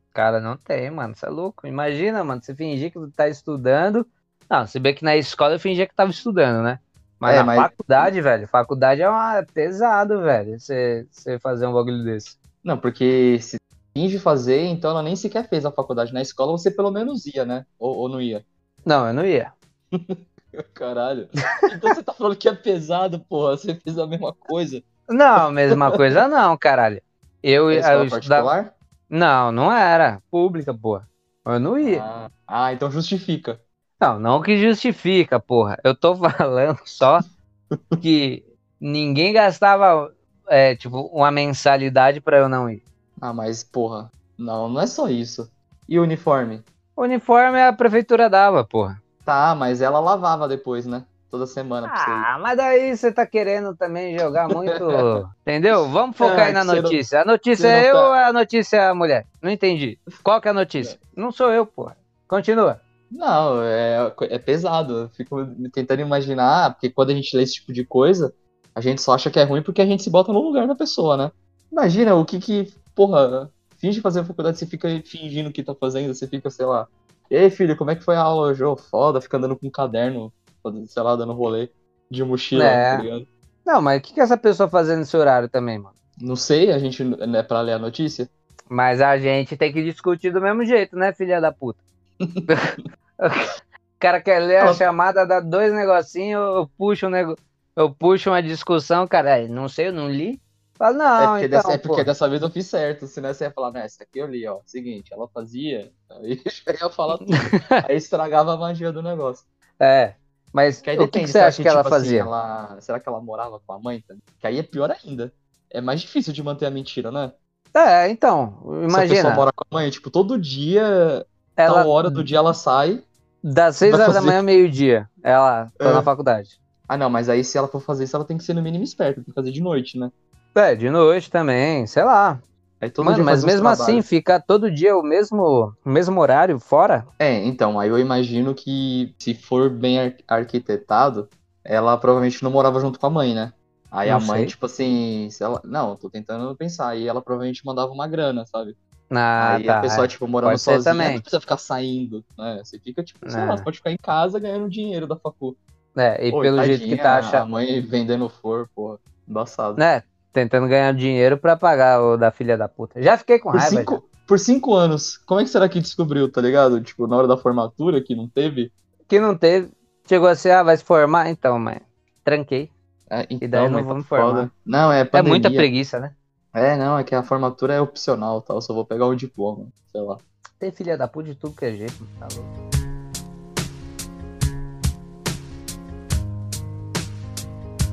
Cara, não tem, mano. Você é louco. Imagina, mano, você fingir que tá estudando. Não, se bem que na escola eu fingia que tava estudando, né? Mas É, na mas- faculdade, velho, faculdade é uma... é pesado, velho, você você fazer um bagulho desse. Não, porque se finge fazer, então ela nem sequer fez a faculdade. Na escola você pelo menos ia, né? Ou, ou não ia? Não, eu não ia. Caralho. Então você tá falando que é pesado, porra. Você fez a mesma coisa. Não, mesma coisa não, caralho. Eu, Na eu escola estudava... particular? Não, não era. Pública, porra. Eu não ia. Ah, ah, então justifica. Não, não que justifica, porra. Eu tô falando só que ninguém gastava, é, tipo, uma mensalidade pra eu não ir. Ah, mas porra, não, não é só isso. E o uniforme? Uniforme a prefeitura dava, porra. Tá, mas ela lavava depois, né? Toda semana pra você ir. Ah, mas daí você tá querendo também jogar muito. Entendeu? Vamos focar Ah, aí na que você não- notícia. A notícia você não é eu tá- ou a notícia é a mulher? Não entendi. Qual que é a notícia? Não sou eu, porra. Continua. Não, é, é pesado. Eu fico me tentando imaginar, porque quando a gente lê esse tipo de coisa, a gente só acha que é ruim porque a gente se bota no lugar da pessoa, né? Imagina o que que, porra, finge fazer faculdade, você fica fingindo que tá fazendo, você fica, sei lá. Ei, filho, como é que foi a aula hoje? Ô, foda, fica andando com um caderno, fazendo, sei lá, dando rolê de mochila, É. tá ligado? Não, mas o que, que essa pessoa fazendo nesse horário também, mano? Não sei, a gente não é pra ler a notícia. Mas a gente tem que discutir do mesmo jeito, né, filha da puta? o cara quer ler a Ela- chamada, dá dois negocinhos, eu puxo um nego... eu puxo uma discussão, cara, "Ah, não sei, eu não li. Fala, É não, porque, então, dessa, é porque pô." dessa vez eu fiz certo, senão você ia falar, né, essa aqui eu li, ó, seguinte, ela fazia, aí eu ia falar tudo, aí estragava a magia do negócio. É, mas Que aí o que, depende, que você será acha que ela tipo assim, fazia? ela- será que ela morava com a mãe também? Que aí é pior ainda, é mais difícil de manter a mentira, né? É, Se então, a pessoa imagina, mora com a mãe, tipo, todo dia, ela tal hora do dia ela sai, das seis vai horas da fazer- manhã, meio-dia, ela tô É. na faculdade. ah não, mas aí se ela for fazer isso, ela tem que ser no mínimo esperta, tem que fazer de noite, né? É, de noite também, sei lá. Aí todo Mano, dia mas faz uns mesmo assim, trabalhos. ficar todo dia o mesmo, o mesmo horário fora, É, então, aí eu imagino que se for bem ar- arquitetado, ela provavelmente não morava junto com a mãe, né? Aí a Não mãe, sei. tipo assim, se ela. Não, tô tentando pensar. Aí ela provavelmente mandava uma grana, sabe? Ah, Aí a tá. pessoa, tipo, morando Pode ser sozinha, também. não precisa ficar saindo, né? Você fica, tipo, sei É. lá, você pode ficar em casa ganhando dinheiro da facu. É, e Pô, pelo jeito que tadinha, tá A achando. mãe vendendo flor, pô, embaçado. Né? Tentando ganhar dinheiro pra pagar o da filha da puta. Já fiquei com Por raiva. já. cinco, por cinco anos, como é que será que descobriu, tá ligado? Tipo, na hora da formatura que não teve. Que não teve. Chegou assim, ah, vai se formar? Então, mãe. Tranquei. Ah, então, daí não mas tá vamos foda. formar. Não, é É pandemia. muita preguiça, né? É, não, é que a formatura é opcional, tal. Eu só vou pegar o diploma, sei lá. Tem filha da puta de tudo que é jeito, mano, tá louco.